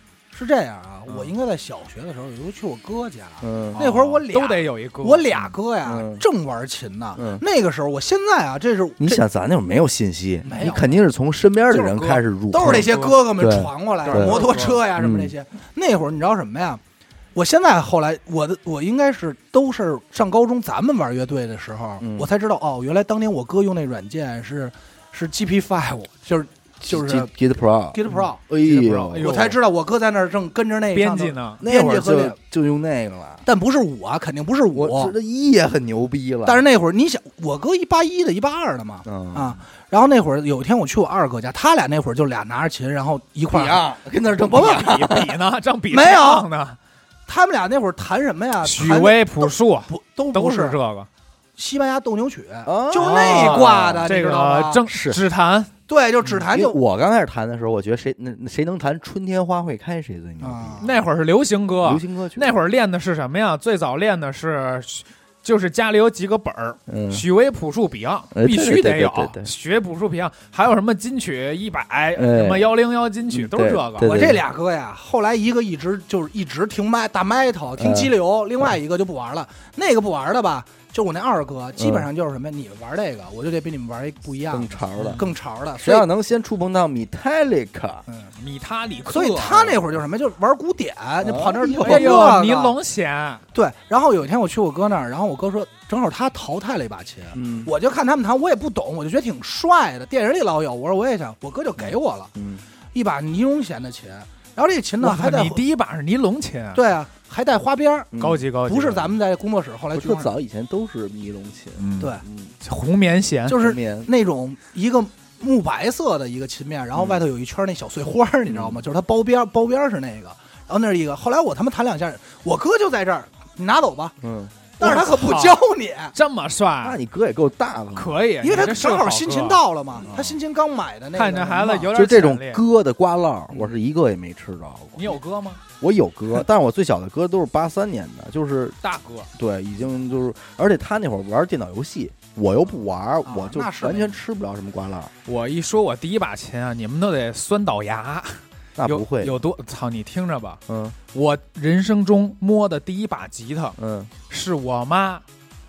是这样啊。嗯我应该在小学的时候，有时候去我哥家，嗯那会儿我俩都得有一个，我俩哥呀嗯正玩琴呢嗯。那个时候，我现在啊，这是你这想咱那会儿没有信息，没有你肯定是从身边的人开始入坑，都是那些哥哥们对传过来对的摩托车呀对嗯什么那些。那会儿你知道什么呀？我现在后来，我的我应该是都是上高中咱们玩乐队的时候，嗯我才知道哦，原来当年我哥用那软件是是 GP Five，就是就是 Git Git Pro， Git Pro，哎 Git Pro，哎呦，呦我才知道我哥在那儿正跟着那编上头辑，呢？那会儿编辑和就这就用那个了。但不是五啊，肯定不是我五知。道 E 也很牛逼了，但是那会儿你想，我哥一八一的，一八二的嘛，嗯啊，然后那会儿有一天我去我二哥家，他俩那会儿就俩拿着琴，然后一块比儿，啊，跟那儿正不不比笔笔呢？正笔没有啊上呢？他们俩那会儿弹什么呀？许弹巍、朴树啊不都都不是这个，西班牙斗牛曲，啊就是那挂的，这你知道个吗？正嗯是指弹对，就只弹因为就我刚开始弹的时候，我觉得谁那那谁能弹《春天花会开》谁最牛啊逼？那会儿是流行歌流，行歌曲那会儿练的是什么呀？最早练的是。就是家里有几个本儿，嗯，许巍、朴树、Beyond 哎对必须得对对有对对，对哎许巍、朴树、Beyond，还有什么金曲一百，什么幺零幺金曲，嗯都是这对个。我这俩哥呀，后来一个一直就是一直听麦大麦头，听激嗯流，另外一个就不玩了。那个不玩的吧，就我那二哥，基本上就是什么，你们玩这个，我就得比你们玩一不一样更的、潮了。更潮的。谁所要以，能先触碰到 Metallica，米塔里克，所以他那会儿就是什么，就是玩古典，就跑那儿哎哎这呦，个尼龙弦，对。然后有一天我去我哥那儿，然后我哥说，正好他淘汰了一把琴，嗯我就看他们弹，我也不懂，我就觉得挺帅的，电影里老有。我说我也想，我哥就给我了嗯，一把尼龙弦的琴，然后这琴呢哇还带你第一把是尼龙琴，对啊，还带花边儿。嗯高级高级，不是咱们在工作室后来我去特早以前都是尼龙琴，嗯对嗯，红棉弦，就是棉那种一个木白色的一个琴面，然后外头有一圈那小碎花嗯儿，你知道吗？就是它包边儿包边儿是那个，然后那是一个。后来我他妈弹两下，我哥就在这儿，你拿走吧。嗯，但是他可不我操教你，这么那帅，你歌也够大方的，啊可以，因为他哎你这是正好歌新琴，到了嘛，他新琴刚买的那个。啊嗯看这孩子有点嗯就这种潜力歌的瓜烙，我是一个也没吃着过。你有歌吗？我有歌，但是我最小的歌都是八三年的，就是大哥，对，已经就是，而且他那会儿玩电脑游戏，我又不玩，啊我就那是完全吃不了什么瓜烙。我一说我第一把琴啊，你们都得酸倒牙，那有不会，有多操？你听着吧，嗯我人生中摸的第一把吉他嗯，是我妈